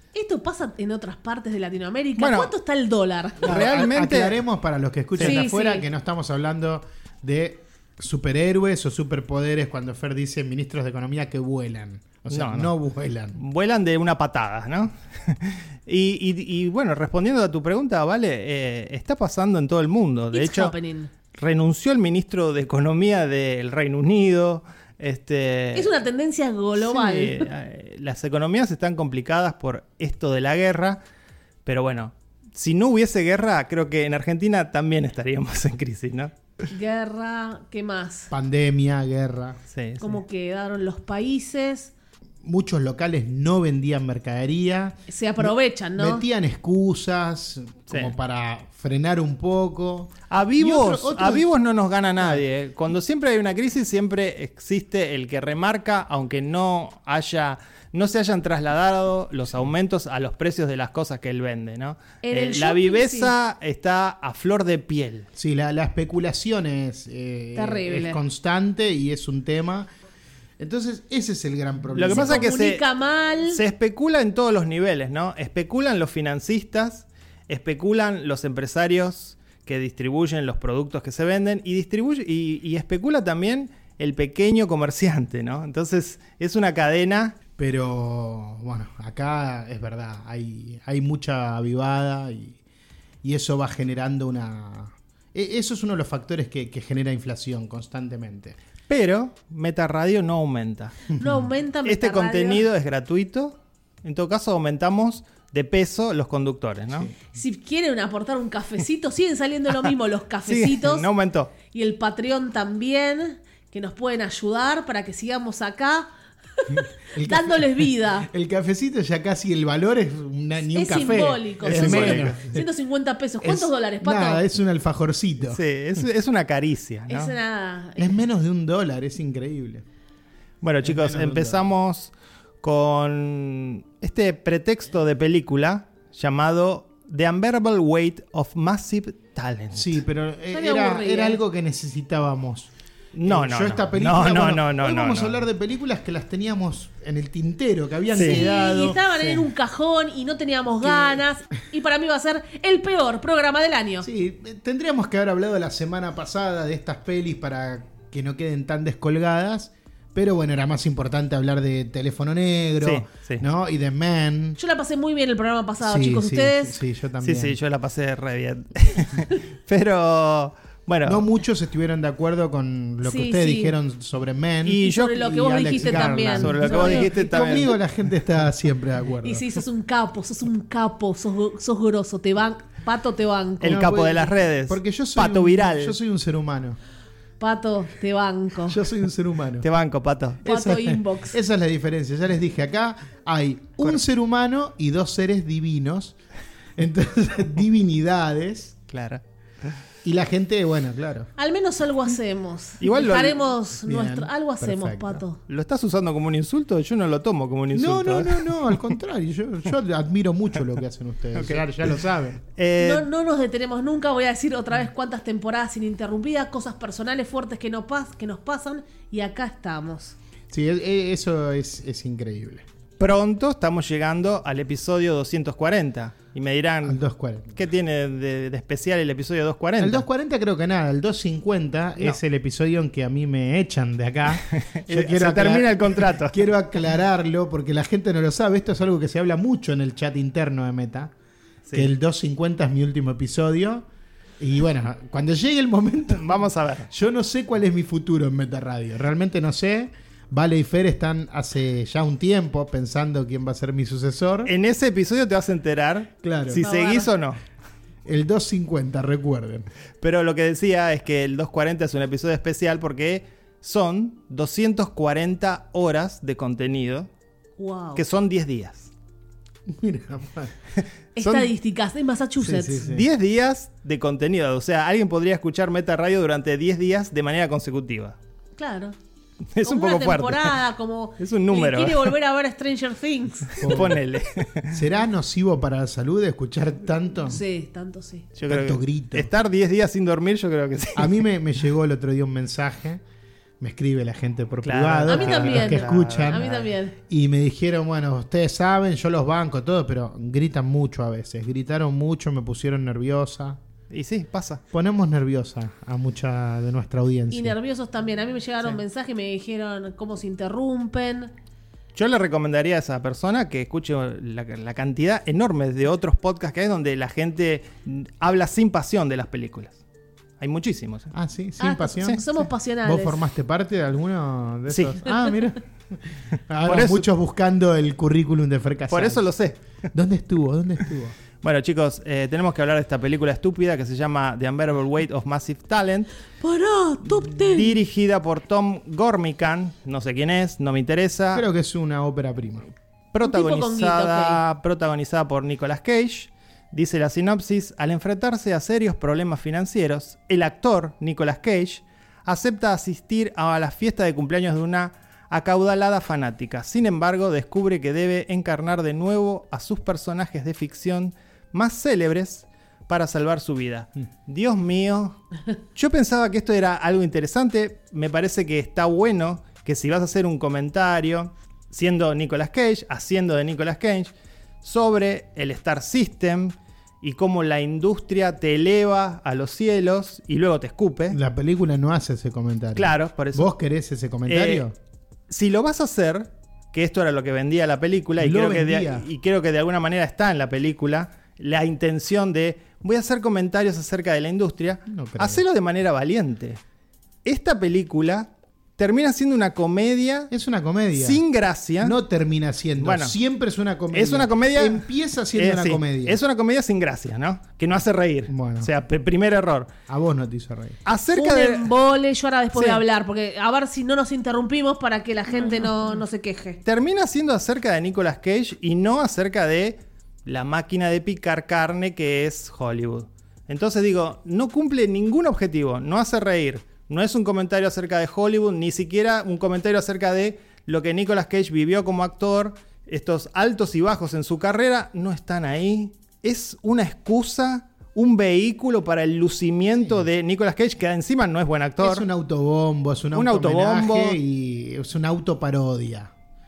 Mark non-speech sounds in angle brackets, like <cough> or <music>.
Esto pasa en otras partes de Latinoamérica. Bueno. ¿Cuánto está el dólar? Realmente- Aclaremos para los que escuchan Sí, de afuera sí. que no estamos hablando de superhéroes o superpoderes cuando Fer dice ministros de economía que vuelan. O sea, No, no, no. vuelan. Vuelan de una patada, ¿no? <laughs> y, y- y, bueno, respondiendo a tu pregunta, vale, eh, está pasando en todo el mundo. De It's hecho, eh, happening. renunció el ministro de Economía del Reino Unido. Este, Es una tendencia global. Sí, eh, las economías están complicadas por esto de la guerra, pero bueno, si no hubiese guerra, creo que en Argentina también estaríamos <laughs> en crisis, ¿no? Guerra, ¿qué más? Pandemia, guerra. Sí, sí. Cómo quedaron los países. Muchos locales no vendían mercadería. Se aprovechan, ¿no? Metían excusas como para frenar un poco. A Y vivos, otro- otro- a vivos no nos gana nadie. eh. Cuando siempre hay una crisis, siempre existe el que remarca, aunque no haya, no se hayan trasladado los aumentos a los precios de las cosas que él vende, ¿no? En Eh, el la shopping, viveza está a flor de piel. Sí, la, la especulación es, eh, Terrible. es constante y es un tema. Entonces, ese es el gran problema. Lo que pasa es que se, Comunica mal. Se especula en todos los niveles, ¿no? Especulan los financistas, especulan los empresarios que distribuyen los productos que se venden y, distribuye, y, y especula también el pequeño comerciante, ¿no? Entonces es una cadena. Pero bueno, acá es verdad, hay, hay mucha avivada y, y eso va generando una... e- Eso es uno de los factores que, que genera inflación constantemente. Pero Meta Radio no aumenta. No aumenta Este Metarradio. contenido es gratuito. En todo caso, aumentamos de peso los conductores, ¿no? Si quieren aportar un <laughs> cafecito, siguen saliendo lo mismo los Sí, cafecitos. no aumentó. Y el Patreon también, que nos pueden ayudar para que sigamos acá El café- dándoles <laughs> vida. El cafecito ya casi el valor es una- ni un es café. simbólico. Es son simbólico. menos. 150 pesos. ¿Cuántos Es- dólares, Pato? Nada, es un alfajorcito. Sí, es, es una caricia. ¿no? Es nada. Es menos de un dólar, es increíble. Bueno, chicos, menos de un empezamos con este pretexto de película llamado The Unbearable Weight of Massive Talent. Sí, pero Ya eh, me era, aburrí, era eh. algo que necesitábamos. No, Eh, no. Yo no. esta película. No, no, bueno, no, no, hoy no, vamos no. a hablar de películas que las teníamos en el tintero, que habían Sí. Sí, quedado. estaban en un cajón y no teníamos ganas. Y para mí va a ser el peor programa del año. Sí, eh, tendríamos que haber hablado la semana pasada de estas pelis para que no queden tan descolgadas. Pero bueno, era más importante hablar de Teléfono Negro, Sí, sí. ¿no? Y de Men. Yo la pasé muy bien el programa pasado, Sí, chicos. sí, Ustedes. Sí, yo Sí, también. sí, yo la pasé re bien. <laughs> Pero, bueno. No muchos estuvieron de acuerdo con lo que Sí, ustedes sí. dijeron sobre Men. Y Y yo- sobre lo que vos Alex dijiste Garland. también. Sobre lo que vos dijiste también. Conmigo la gente está siempre de acuerdo. Y sí, sos un capo, sos un capo, sos, sos grosso, te ban pato te banco. El capo porque- de las redes. pues, Porque yo soy Pato un- viral. Yo soy un ser humano. Pato te banco. Yo soy un ser humano. Te banco, pato. Pato inbox. Esa es la diferencia. Ya les dije, acá hay un ser humano y dos seres divinos. Entonces, <laughs> divinidades. Claro. Y la gente, bueno, claro. Al menos algo hacemos. Igual lo- Haremos Bien, nuestro. Algo hacemos, perfecto. pato. ¿Lo estás usando como un insulto? Yo no lo tomo como un No, insulto. no, ¿eh? no, no, al contrario. Yo, yo admiro mucho lo que hacen ustedes. Ya, ya lo saben. Eh, no, no nos detenemos nunca. Voy a decir otra vez cuántas temporadas ininterrumpidas, cosas personales fuertes que, no pas que nos pasan. Y acá estamos. Sí, es- es- eso es, es increíble. Pronto estamos llegando al episodio 240. Y me Al dirán, 240. ¿qué tiene de, de especial el episodio 240? Al 240 creo que nada, al 250 No. es el episodio en que a mí me echan de acá. Yo Eh, quiero se termina aclarar- el <laughs> contrato. Quiero aclararlo porque la gente no lo sabe. Esto es algo que se habla mucho en el chat interno de Meta. Sí. Que el 250 es mi último episodio. Y bueno, cuando llegue el momento, <laughs> Vamos a ver. yo no sé cuál es mi futuro en Meta Radio. Realmente no sé. Vale y Fer están hace ya un tiempo pensando quién va a ser mi sucesor. En ese episodio te vas a enterar Claro. si Ah, seguís o no. El 250, recuerden. Pero lo que decía es que el 240 es un episodio especial porque son 240 horas de contenido, Wow. que son 10 días. <laughs> Mira, man. Estadísticas en Massachusetts. Sí, sí, sí. 10 días de contenido. O sea, alguien podría escuchar Meta Radio durante 10 días de manera consecutiva. <laughs> Claro. Es como un poco una fuerte. temporada, como Es un número. que quiere volver a ver Stranger Things. <laughs> Ponele. ¿será nocivo para la salud escuchar tanto? Sí, tanto sí. Yo Tanto creo que grito. Estar 10 días sin dormir, yo creo que sí. A mí me, me llegó el otro día un mensaje. Me escribe la gente por Claro. privado. A mí que- también. Los que escuchan. A mí también. Y me dijeron, bueno, ustedes saben, yo los banco, todo, pero gritan mucho a veces. Gritaron mucho, me pusieron nerviosa. Y sí, pasa. Ponemos nerviosa a mucha de nuestra audiencia. Y nerviosos también. A mí me llegaron mensajes y me dijeron cómo se interrumpen. Yo le recomendaría a esa persona que escuche la, la cantidad enorme de otros podcasts que hay donde la gente mm, habla sin pasión de las películas. Hay muchísimos. ¿eh? ah, sí, sin Ah, pasión. sí, somos pasionales. ¿Vos formaste parte de alguno de Sí. esos? Ah, <laughs> mira. Ahora Por eso- muchos buscando el currículum de Fer Casals. Por eso lo sé. ¿Dónde estuvo? ¿Dónde estuvo? Bueno, chicos, eh, tenemos que hablar de esta película estúpida que se llama The Unbearable Weight of Massive Talent, Pará, top Mm, 10. dirigida por Tom Gormican, no sé quién es, no me interesa. Creo que es una ópera prima. Un tipo con protagonizada, guita, protagonizada por Nicolas Cage. Dice la sinopsis, al enfrentarse a serios problemas financieros, el actor Nicolas Cage acepta asistir a la fiesta de cumpleaños de una acaudalada fanática. Sin embargo, descubre que debe encarnar de nuevo a sus personajes de ficción más célebres para salvar su vida. Dios mío, yo pensaba que esto era algo interesante. Me parece que está bueno que si vas a hacer un comentario, siendo Nicolas Cage, haciendo de Nicolas Cage, sobre el Star System y cómo la industria te eleva a los cielos y luego te escupe. La película no hace ese comentario. Claro, por eso. ¿Vos querés ese comentario? Eh, Si lo vas a hacer, que esto era lo que vendía la película y, Lo creo que, de, vendía. y creo que de alguna manera está en la película, la intención de voy a hacer comentarios acerca de la industria, No creo. hacelo de manera valiente. Esta película termina siendo una comedia es una comedia. Eh, sin gracia. No termina siendo. Bueno. siempre es una comedia. Es una comedia. Empieza siendo Eh, una sí, comedia. Es una comedia sin gracia, ¿no? Que no hace reír. Bueno. O sea, pe- primer error. A vos no te hizo reír. Acerca un em- de. embole, yo ahora después Sí. de hablar, porque a ver si no nos interrumpimos para que la gente <laughs> no, no se queje. termina siendo acerca de Nicolas Cage y no acerca de la máquina de picar carne que es Hollywood. Entonces digo, no cumple ningún objetivo, no hace reír, no es un comentario acerca de Hollywood, ni siquiera un comentario acerca de lo que Nicolas Cage vivió como actor, estos altos y bajos en su carrera, no están ahí. Es una excusa, un vehículo para el lucimiento de Nicolas Cage, que encima no es buen actor. Es un autobombo, es un, Un autohomenaje autobombo. y es una autoparodia.